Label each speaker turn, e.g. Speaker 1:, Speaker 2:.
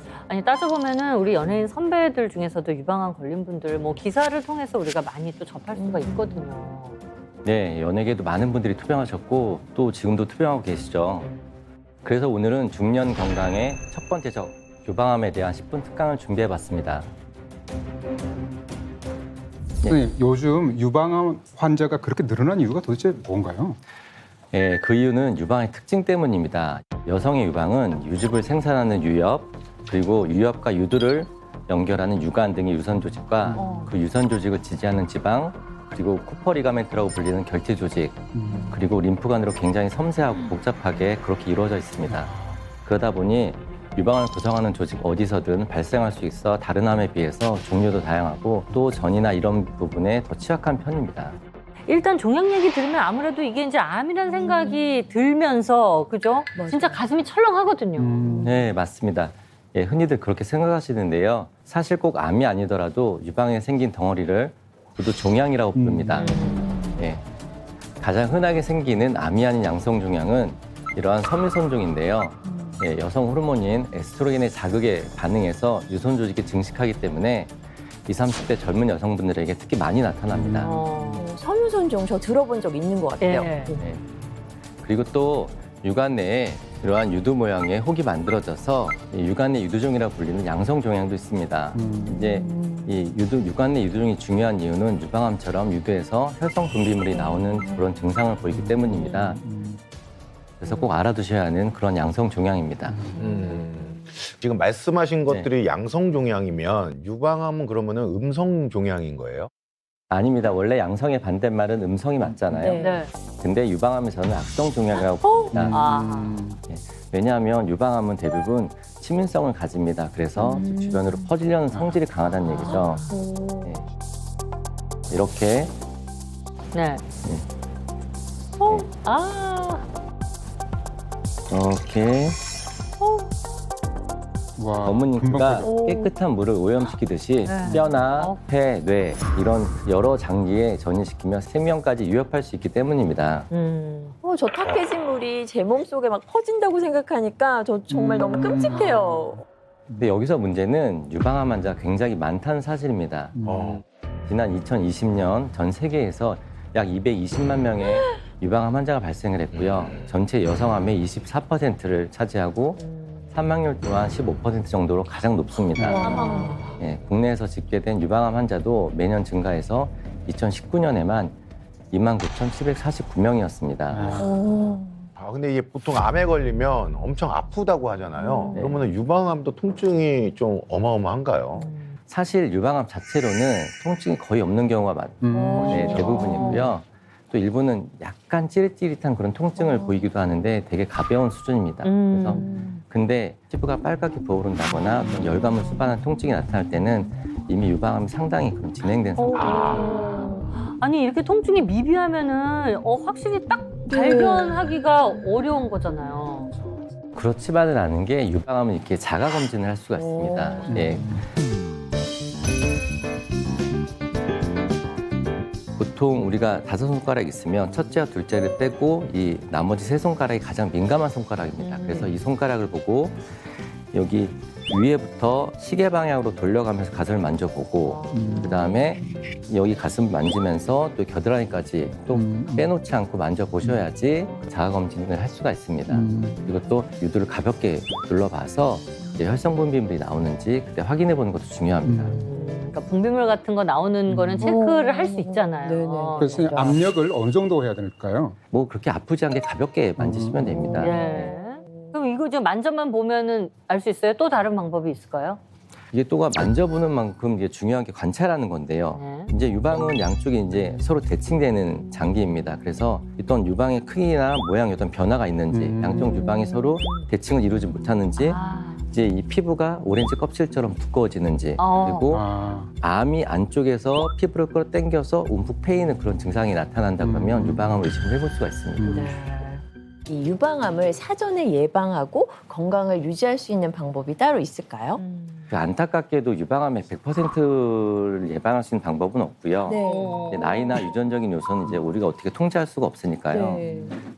Speaker 1: 아니 따져보면은 우리 연예인 선배들 중에서도 유방암 걸린 분들 뭐 기사를 통해서 우리가 많이 또 접할 수가 있거든요.
Speaker 2: 네, 연예계도 많은 분들이 투병하셨고 또 지금도 투병하고 계시죠. 그래서 오늘은 중년 건강의 첫 번째 적 유방암에 대한 10분 특강을 준비해 봤습니다.
Speaker 3: 선생님, 요즘 유방암 환자가 그렇게 늘어난 이유가 도대체 뭔가요?
Speaker 2: 예, 그 이유는 유방의 특징 때문입니다. 여성의 유방은 유즙을 생산하는 유엽, 그리고 유엽과 유두를 연결하는 유관 등의 유선 조직과
Speaker 1: 어.
Speaker 2: 그 유선 조직을 지지하는 지방, 그리고 쿠퍼 리가멘트라고 불리는 결제 조직, 그리고 림프관으로 굉장히 섬세하고 복잡하게 그렇게 이루어져 있습니다. 그러다 보니 유방을 구성하는 조직 어디서든 발생할 수 있어 다른 암에 비해서 종류도 다양하고 또 전이나 이런 부분에 더 취약한 편입니다.
Speaker 1: 일단 종양 얘기 들으면 아무래도 이게 이제 암이라는 생각이 들면서 그죠? 진짜 가슴이 철렁하거든요.
Speaker 3: 음,
Speaker 2: 네, 맞습니다. 예, 흔히들 그렇게 생각하시는데요. 사실 꼭 암이 아니더라도 유방에 생긴 덩어리를 모두 종양이라고 부릅니다. 예, 가장 흔하게 생기는 암이 아닌 양성 종양은 이러한 섬유선종인데요. 예, 여성 호르몬인 에스트로겐의 자극에 반응해서 유선 조직이 증식하기 때문에 20, 30대 젊은 여성분들에게 특히 많이 나타납니다.
Speaker 1: 어.
Speaker 4: 어, 섬유선종 저 들어본 적 있는 것 같아요.
Speaker 1: 예.
Speaker 2: 네. 그리고 또 유관 내에 이러한 유두 모양의 혹이 만들어져서 이 유관 내 유두종이라고 불리는 양성 종양도 있습니다.
Speaker 3: 음.
Speaker 2: 이제 이 유두 유관 내 유두종이 중요한 이유는 유방암처럼 유두에서 혈성 분비물이 나오는 그런 증상을 보이기 때문입니다.
Speaker 3: 음,
Speaker 2: 그래서 꼭 알아두셔야 하는 그런 양성 종양입니다.
Speaker 5: 음. 지금 말씀하신 것들이 양성 종양이면 유방암은 그러면은 음성 종양인 거예요?
Speaker 2: 아닙니다. 원래 양성의 반대말은 음성이 맞잖아요.
Speaker 4: 네.
Speaker 1: 네.
Speaker 2: 근데 유방암에서는 악성 종양이라고 부릅니다.
Speaker 1: 아.
Speaker 2: 왜냐하면 유방암은 대부분 치민성을 가집니다. 그래서
Speaker 4: 음.
Speaker 2: 주변으로 퍼지려는 성질이 강하다는 얘기죠.
Speaker 4: 오.
Speaker 2: 네. 이렇게
Speaker 1: 네. 어, 아.
Speaker 2: 이렇게
Speaker 3: 와.
Speaker 4: 오.
Speaker 2: 깨끗한 물을 오염시키듯이
Speaker 1: 네.
Speaker 2: 뼈나
Speaker 1: 어.
Speaker 2: 폐, 뇌 이런 여러 장기에 전이시키며 생명까지 위협할 수 있기 때문입니다.
Speaker 1: 음.
Speaker 4: 어, 저 탁해진 물이 제 몸속에 막 퍼진다고 생각하니까 저 정말 너무
Speaker 3: 음.
Speaker 4: 끔찍해요.
Speaker 2: 근데 여기서 문제는 유방암 환자가 굉장히 많다는 사실입니다.
Speaker 3: 음.
Speaker 5: 어.
Speaker 2: 지난 2020년 전 세계에서 약 220만 명의 유방암 환자가 발생을 했고요. 전체 여성암의 24%를 차지하고 사망률 또한 15% 정도로 가장 높습니다.
Speaker 1: 와.
Speaker 2: 예, 국내에서 집계된 유방암 환자도 매년 증가해서 2019년에만 29,749명이었습니다.
Speaker 4: 오.
Speaker 5: 아 근데 이게 보통 암에 걸리면 엄청 아프다고 하잖아요.
Speaker 4: 음.
Speaker 2: 네.
Speaker 5: 그러면은 유방암도 통증이 좀 어마어마한가요?
Speaker 2: 사실 유방암 자체로는 통증이 거의 없는 경우가 많,
Speaker 3: 음,
Speaker 2: 네,
Speaker 3: 진짜.
Speaker 2: 대부분이고요. 또 일부는 약간 찌릿찌릿한 그런 통증을
Speaker 4: 어.
Speaker 2: 보이기도 하는데 되게 가벼운 수준입니다.
Speaker 1: 음.
Speaker 2: 그래서 근데 피부가 빨갛게 부어오른다거나 또는 열감을 수반한 통증이 나타날 때는 이미 유방암이 상당히 그럼 진행된 상태.
Speaker 4: 어.
Speaker 1: 아니 이렇게 통증이 미비하면은 어 확실히 딱
Speaker 4: 네.
Speaker 1: 발견하기가 어려운 거잖아요.
Speaker 2: 그렇지만은 않은 게 유방암은 이렇게 자가 검진을 할 수가 있습니다.
Speaker 4: 오.
Speaker 2: 예. 보통 우리가 다섯 손가락 있으면 첫째와 둘째를 빼고 이 나머지 세 손가락이 가장 민감한 손가락입니다.
Speaker 1: 음.
Speaker 2: 그래서 이 손가락을 보고 여기 위에부터 시계 방향으로 돌려가면서 가슴을 만져보고
Speaker 3: 음.
Speaker 2: 그 다음에 여기 가슴 만지면서 또 겨드랑이까지 또
Speaker 3: 음.
Speaker 2: 빼놓지 않고 만져보셔야지 자가 검진을 할 수가 있습니다.
Speaker 3: 음.
Speaker 2: 그리고 또 유두를 가볍게 눌러봐서 이제 혈성 분비물이 나오는지 그때 확인해 보는 것도 중요합니다.
Speaker 3: 음.
Speaker 1: 그러니까 분비물 같은 거 나오는 거는 체크를 할 수 있잖아요.
Speaker 4: 네네.
Speaker 3: 그래서 압력을 어느 정도 해야 될까요?
Speaker 2: 뭐 그렇게 아프지 않게 가볍게 만지시면 됩니다.
Speaker 1: 예. 그럼 이거 지금 만져만 보면은 알 수 있어요? 또 다른 방법이 있을까요?
Speaker 2: 이게 또가 만져보는 만큼 이게 중요한 게 관찰하는 건데요.
Speaker 1: 네.
Speaker 2: 이제 유방은 양쪽이 이제 서로 대칭되는 장기입니다. 그래서 어떤 유방의 크기나 모양에 어떤 변화가 있는지,
Speaker 3: 음.
Speaker 2: 양쪽 유방이 서로 대칭을 이루지 못하는지,
Speaker 1: 아,
Speaker 2: 이제 이 피부가 오렌지 껍질처럼 두꺼워지는지,
Speaker 1: 어.
Speaker 2: 그리고
Speaker 3: 아,
Speaker 2: 암이 안쪽에서 피부를 끌어당겨서 움푹 패이는 그런 증상이 나타난다 그러면
Speaker 3: 음.
Speaker 2: 유방암을 의심을 해볼 수가 있습니다.
Speaker 3: 음.
Speaker 1: 네.
Speaker 4: 이 유방암을 사전에 예방하고 건강을 유지할 수 있는 방법이 따로 있을까요?
Speaker 1: 음.
Speaker 2: 그 안타깝게도 유방암의 100%를 예방할 수 있는 방법은 없고요.
Speaker 1: 어.
Speaker 2: 이제 나이나 유전적인 요소는 이제 우리가 어떻게 통제할 수가 없으니까요.
Speaker 4: 네.